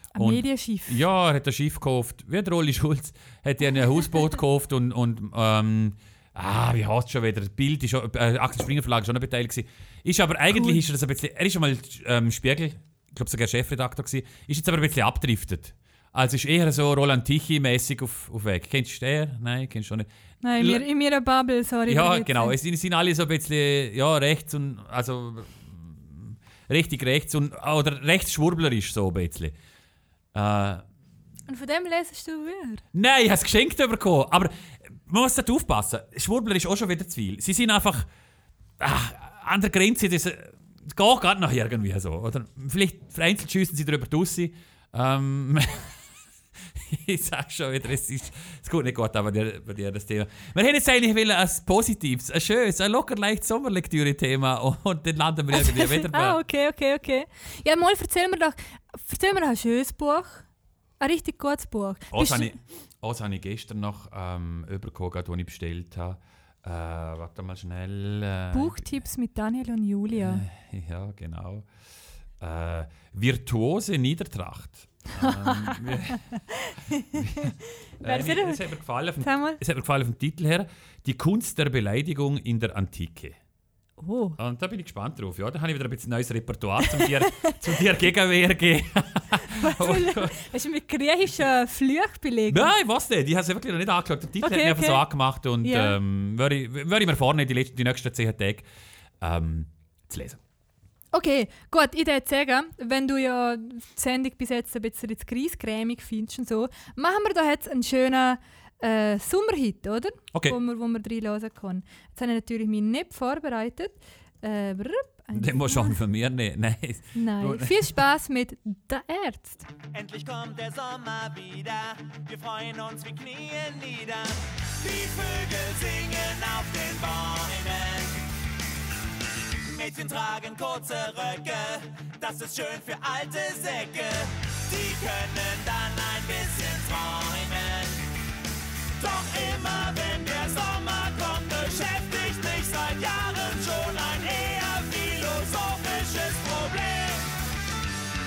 Ein und- Medienschiff. ja, er hat ein Schiff gekauft. Wie der Olli Schulz hat er ein Hausboot gekauft und, und ähm, ah, wie heißt schon wieder? Das Bild ist schon, äh, Axel Springer Verlag ist schon noch beteiligt gewesen. Ist aber eigentlich Cool. ist er das ein bisschen, er ist schon mal ähm, Spiegel, ich glaube sogar Chefredakteur gewesen, ist jetzt aber ein bisschen abdriftet. Also ist eher so Roland Tichy-mäßig auf, auf Weg. Kennst du den? Nein, kennst du auch nicht. Nein, in mir, in mir eine Bubble, sorry. Ja, Fabrizio. genau. Es sind, sind alle so ein bisschen ja, rechts und also mm, richtig rechts und oder rechtsschwurblerisch so ein bisschen. Äh, Und von dem lesest du wieder. Nein, ich habe es geschenkt bekommen. Aber man muss dort aufpassen. Schwurbler ist auch schon wieder zu viel. Sie sind einfach ach, an der Grenze. Das äh, geht gerade noch irgendwie so. Oder vielleicht vereinzelt schiessen sie darüber draussen. Ähm, ich sage schon wieder, es, ist, es geht nicht gut an bei dir, bei dir das Thema. Wir hätten jetzt eigentlich wollen, ein positives, ein schönes, ein locker leicht Sommerlektüre-Thema und dann landen wir irgendwie wieder Ah, bei. okay, okay, okay. Ja, mal erzähl mir doch, erzähl mir ein schönes Buch. Ein richtig gutes Buch. Also Bist habe du- ich, also habe ich gestern noch ähm, bekommen, gerade, das ich bestellt habe. Äh, warte mal schnell. Äh, Buchtipps mit Daniel und Julia. Ja, genau. Äh, virtuose Niedertracht. ähm, äh, Wer es sind wir? hat mir gefallen vom, Sag mal. es hat mir gefallen vom Titel her. Die Kunst der Beleidigung in der Antike. Oh. Und da bin ich gespannt drauf. Ja, da habe ich wieder ein bisschen neues Repertoire zum dir, zum dir Gegenwehr geben. Was will Hast du mit griechischen Flüch belegt? Oh Nein, was nicht. Ich habe es wirklich noch nicht angeschaut. Der Titel Okay, hat mich einfach okay. so angemacht und Ja. ähm, würde ich, würde ich mir vornehmen, die, letzten, die nächsten zehn Tage ähm, zu lesen. Okay, gut, ich würde sagen, wenn du ja die Sendung bis jetzt ein bisschen jetzt griesgrämig findest und so, machen wir da jetzt einen schönen äh, Sommerhit, oder? Okay. Wo man, wo man reinhören kann. Jetzt habe ich natürlich mich nicht vorbereitet. Äh, brrr, eins, Den muss schon von mir nehmen. Nein. Nein. Du- Viel Spaß mit der Ärzte. Endlich kommt der Sommer wieder. Wir freuen uns, wir knien nieder. Die Vögel singen auf den Bäumen. Mädchen tragen kurze Röcke, das ist schön für alte Säcke. Die können dann ein bisschen träumen. Doch immer wenn der Sommer kommt, beschäftigt mich seit Jahren schon ein eher philosophisches Problem.